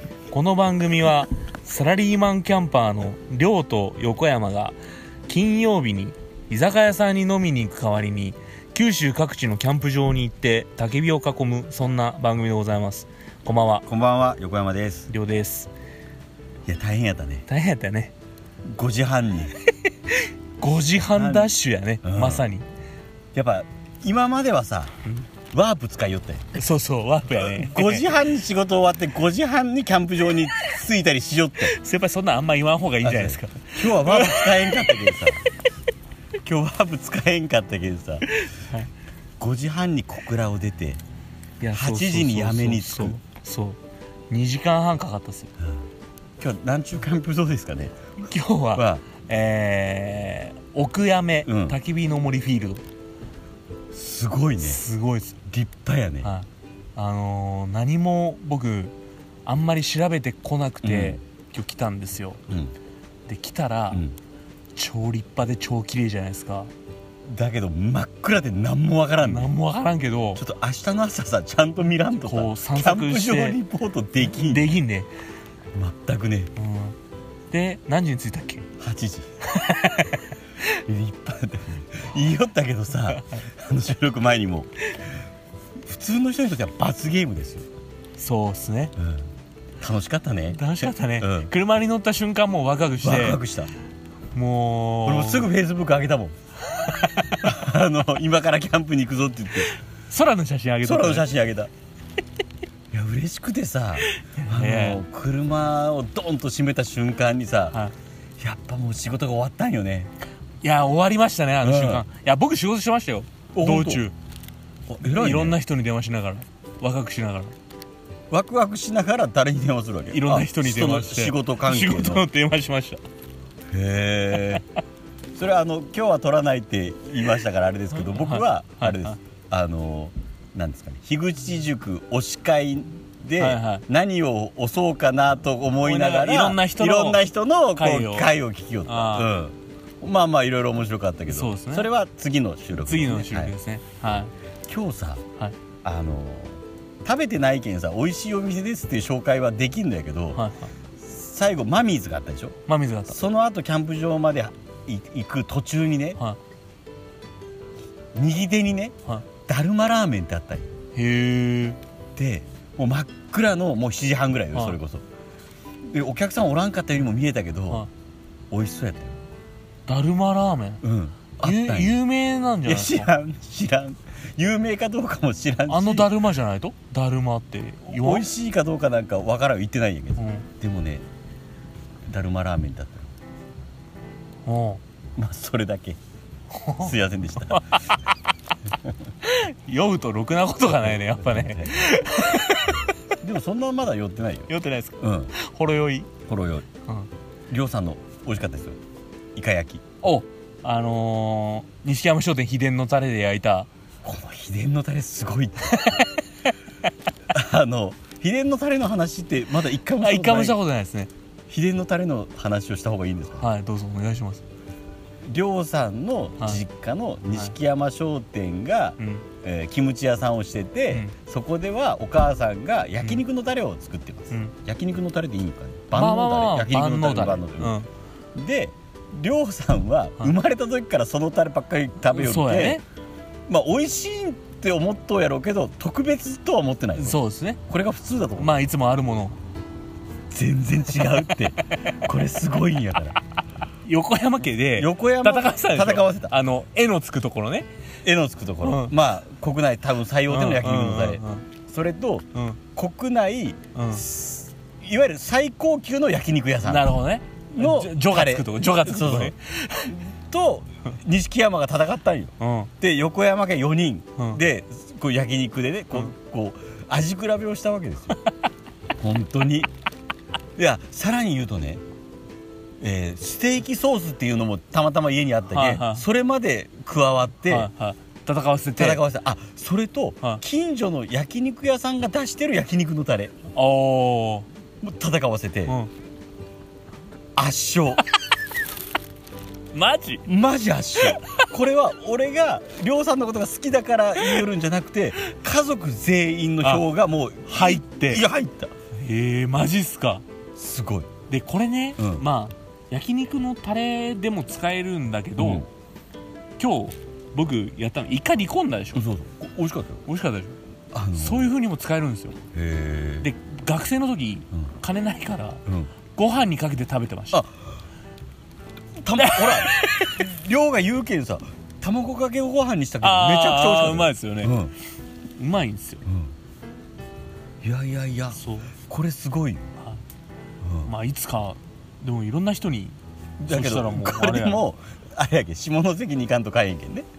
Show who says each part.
Speaker 1: この番組はサラリーマンキャンパーの亮と横山が金曜日に居酒屋さんに飲みに行く代わりに九州各地のキャンプ場に行って焚き火を囲むそんな番組でございますこんばんは
Speaker 2: こんばんは横山です
Speaker 1: 亮です
Speaker 2: いや大変やったね
Speaker 1: 大変やったよね
Speaker 2: 5時半に
Speaker 1: 5時半ダッシュやね、
Speaker 2: うん
Speaker 1: まさに
Speaker 2: やっぱ今まではさワープ使いよって
Speaker 1: そうそうワープやね
Speaker 2: 5時半に仕事終わって5時半にキャンプ場に着いたりしよって
Speaker 1: 先輩そんなんあんま言わん方がいいんじゃないですか
Speaker 2: 今日はワープ使えんかったけどさ今日ワープ使えんかったけどさ、5時半に小倉を出て
Speaker 1: いやそうそうそう
Speaker 2: 8時にやめに着く
Speaker 1: そうそう2時間半かかったっすよ
Speaker 2: 今日何中キャンプ場ですかね
Speaker 1: 今日は、
Speaker 2: は
Speaker 1: えー、奥やめ、
Speaker 2: うん
Speaker 1: 焚き火の森フィールド、
Speaker 2: すごいね
Speaker 1: すごいっす
Speaker 2: 立派やね
Speaker 1: はいあのー何も僕あんまり調べてこなくて、
Speaker 2: うん
Speaker 1: 今日来たんですよ
Speaker 2: うん、
Speaker 1: で来たら、
Speaker 2: うん、
Speaker 1: 超立派で超綺麗じゃないですか、
Speaker 2: だけど真っ暗で何もわからんね
Speaker 1: 何もわからんけど
Speaker 2: ちょっと明日の朝さちゃんと見らんとさ
Speaker 1: こう散
Speaker 2: キャ
Speaker 1: 策
Speaker 2: ンプ
Speaker 1: して
Speaker 2: 場リポートできん
Speaker 1: できんね、
Speaker 2: 全くね
Speaker 1: うん、で何時に着いたっけ
Speaker 2: 8時立派だ言いよったけどさあの収録前にも普通の人にとっては罰ゲームですよ、
Speaker 1: そうっすね
Speaker 2: うん、楽しかったね
Speaker 1: 楽しかったね、
Speaker 2: うん
Speaker 1: 車に乗った瞬間もうワクワクして
Speaker 2: ワクワクした
Speaker 1: もう
Speaker 2: 俺もすぐフェイスブック上げたもん あの今からキャンプに行くぞって言って
Speaker 1: 空の写真あげとった
Speaker 2: 空
Speaker 1: ね
Speaker 2: の写真あげた いや嬉しく てさあの
Speaker 1: ね
Speaker 2: 車をドンと閉めた瞬間にさ、
Speaker 1: はい
Speaker 2: やっぱもう仕事が終わったんよね
Speaker 1: いや終わりましたねあの瞬間、
Speaker 2: うん
Speaker 1: いや僕仕事してましたよ
Speaker 2: お
Speaker 1: 道中
Speaker 2: え
Speaker 1: い,、
Speaker 2: らい,、ね、
Speaker 1: ろんな人に電話しながら若くしながら
Speaker 2: ワクワクしながら誰に電話するわけ
Speaker 1: いろんな人に電話して
Speaker 2: あ人の仕事関係の
Speaker 1: 仕事の電話しました
Speaker 2: へえそれはあの今日は取らないって言いましたからあれですけど僕は
Speaker 1: はい
Speaker 2: あれです、
Speaker 1: はい
Speaker 2: あのなんですかね樋口塾推し会
Speaker 1: はい
Speaker 2: で
Speaker 1: はい
Speaker 2: 何を推そうかなと思いながら
Speaker 1: いろんな人の
Speaker 2: いろんな人のこう
Speaker 1: 会を
Speaker 2: 会を聞きよった
Speaker 1: あ、
Speaker 2: うん、まあまあいろいろ面白かったけど
Speaker 1: そうですね
Speaker 2: れは次の収録ですね、
Speaker 1: 次の収録
Speaker 2: は
Speaker 1: で
Speaker 2: い
Speaker 1: すねはい
Speaker 2: 今日さ
Speaker 1: はい
Speaker 2: あの食べてないけんさ美味しいお店ですっていう紹介はできんだけど、
Speaker 1: はいはい
Speaker 2: 最後マミーズがあったでしょ
Speaker 1: まあ水があった
Speaker 2: その後キャンプ場までい行く途中にね
Speaker 1: は
Speaker 2: 右手にね
Speaker 1: いは
Speaker 2: だるまラーメンってあったり
Speaker 1: いへえ
Speaker 2: でもう真っ暗のもう7時半ぐらいよ
Speaker 1: はい
Speaker 2: それこそでお客さんおらんかったよりも見えたけど美味しそうやったよ
Speaker 1: だるまラーメン
Speaker 2: うんあったん
Speaker 1: ゆ
Speaker 2: や
Speaker 1: 有名なんじ
Speaker 2: い
Speaker 1: ゃない
Speaker 2: や
Speaker 1: です
Speaker 2: 知
Speaker 1: から
Speaker 2: ん知らん有名かどうかも知らんし
Speaker 1: あのだるまじゃないとだるまって
Speaker 2: 美
Speaker 1: わん
Speaker 2: 味しいかどうかなんかわからん言ってないんやけど
Speaker 1: うん
Speaker 2: でもねだるまラーメンだったよ
Speaker 1: うん
Speaker 2: まあそれだ けすいませんでした
Speaker 1: 酔うとろくなことがないねやっぱね
Speaker 2: でもそんなまだ寄ってないよ
Speaker 1: 酔ってないですか
Speaker 2: うん
Speaker 1: ほろ酔い、
Speaker 2: ほろより
Speaker 1: うん、
Speaker 2: りょうさんの美味しかったですよイカ焼き
Speaker 1: をあのー、西山商店秘伝のタレで焼いた
Speaker 2: この秘伝のタレすごいって あの秘伝のタレの話ってまだ一回も
Speaker 1: あ
Speaker 2: した
Speaker 1: 一
Speaker 2: こと
Speaker 1: 回
Speaker 2: な
Speaker 1: も
Speaker 2: い
Speaker 1: したことないですね
Speaker 2: 秘伝のタレの話をした方がいいんですか
Speaker 1: はいどうぞお願いします
Speaker 2: りょうさんの実家の錦山商店が、
Speaker 1: うん
Speaker 2: えーキムチ屋さんをしてて、そこではお母さんが焼肉のタレを作ってます、
Speaker 1: うん
Speaker 2: 焼肉のタレでいいのかね
Speaker 1: ま
Speaker 2: 万
Speaker 1: あまあま
Speaker 2: 能
Speaker 1: あ
Speaker 2: タレ焼肉のタレ
Speaker 1: 万
Speaker 2: 万
Speaker 1: 能
Speaker 2: 能
Speaker 1: だ
Speaker 2: タ
Speaker 1: れ
Speaker 2: レ、でりょうさんは生まれた時からそのタレばっかり食べ
Speaker 1: う
Speaker 2: よ
Speaker 1: ん
Speaker 2: っ
Speaker 1: そうや
Speaker 2: て
Speaker 1: ね、
Speaker 2: まあ美味しいって思っとうやろうけど特別とは思ってないよ
Speaker 1: そうですね
Speaker 2: これが普通だと思う、
Speaker 1: まあいつもあるもの
Speaker 2: 全然違うって これすごいんやから
Speaker 1: 横山家で
Speaker 2: 横山
Speaker 1: 戦わせたでしょ
Speaker 2: 戦わせた
Speaker 1: あの絵のつくところね
Speaker 2: 絵のつくところ、
Speaker 1: うん
Speaker 2: まあ国内多分採用での焼肉のタレ、
Speaker 1: うんうん
Speaker 2: それと
Speaker 1: うんうん
Speaker 2: 国内
Speaker 1: うんうん
Speaker 2: いわゆる最高級の焼肉屋さん
Speaker 1: なるほどね
Speaker 2: の
Speaker 1: じょ女がつくとこ女がつくとこね
Speaker 2: と錦山が戦ったんよ
Speaker 1: うん
Speaker 2: で横山家4人
Speaker 1: うん
Speaker 2: で、こう焼肉でねこう,、
Speaker 1: うん
Speaker 2: こう味比べをしたわけですよ 本当にいやさらに言うとね、えーステーキソースっていうのもたまたま家にあったけ、
Speaker 1: はいはい
Speaker 2: それまで加わって、
Speaker 1: はいはい戦わせて
Speaker 2: 戦わせたあそれと、
Speaker 1: はい
Speaker 2: 近所の焼肉屋さんが出してる焼肉のタレ
Speaker 1: おー
Speaker 2: も戦わせて、
Speaker 1: うん
Speaker 2: 圧勝
Speaker 1: マジ
Speaker 2: マジ圧勝これは俺が亮さんのことが好きだから言えるんじゃなく て家族全員の票がもう
Speaker 1: 入って
Speaker 2: いや入った
Speaker 1: ええマジっすか
Speaker 2: すごい
Speaker 1: でこれね、
Speaker 2: うん
Speaker 1: まあ焼肉のタレでも使えるんだけど、
Speaker 2: うん
Speaker 1: 今日僕やったの一回煮込んだでしょ、
Speaker 2: そうそうこ美味しかったよ
Speaker 1: 美味しかったでしょ、
Speaker 2: あの
Speaker 1: そういう風にも使えるんですよ
Speaker 2: へえ
Speaker 1: で学生の時
Speaker 2: うん
Speaker 1: 金ないから
Speaker 2: うん
Speaker 1: ご飯にかけて食べてました
Speaker 2: あたまほら 亮が言うけんさ卵かけをご飯にしたけどめちゃくちゃ美味しかった
Speaker 1: あーうまいですよね、
Speaker 2: うん
Speaker 1: うまいんですよ
Speaker 2: うんいやいやいや
Speaker 1: そう、
Speaker 2: これすごいよ
Speaker 1: はい
Speaker 2: うん
Speaker 1: まあいつかでもいろんな人に
Speaker 2: だけ
Speaker 1: そしたら
Speaker 2: ど
Speaker 1: もう
Speaker 2: こ
Speaker 1: あれ
Speaker 2: れ
Speaker 1: や
Speaker 2: もあれやけ下関に行かんと買えんけんね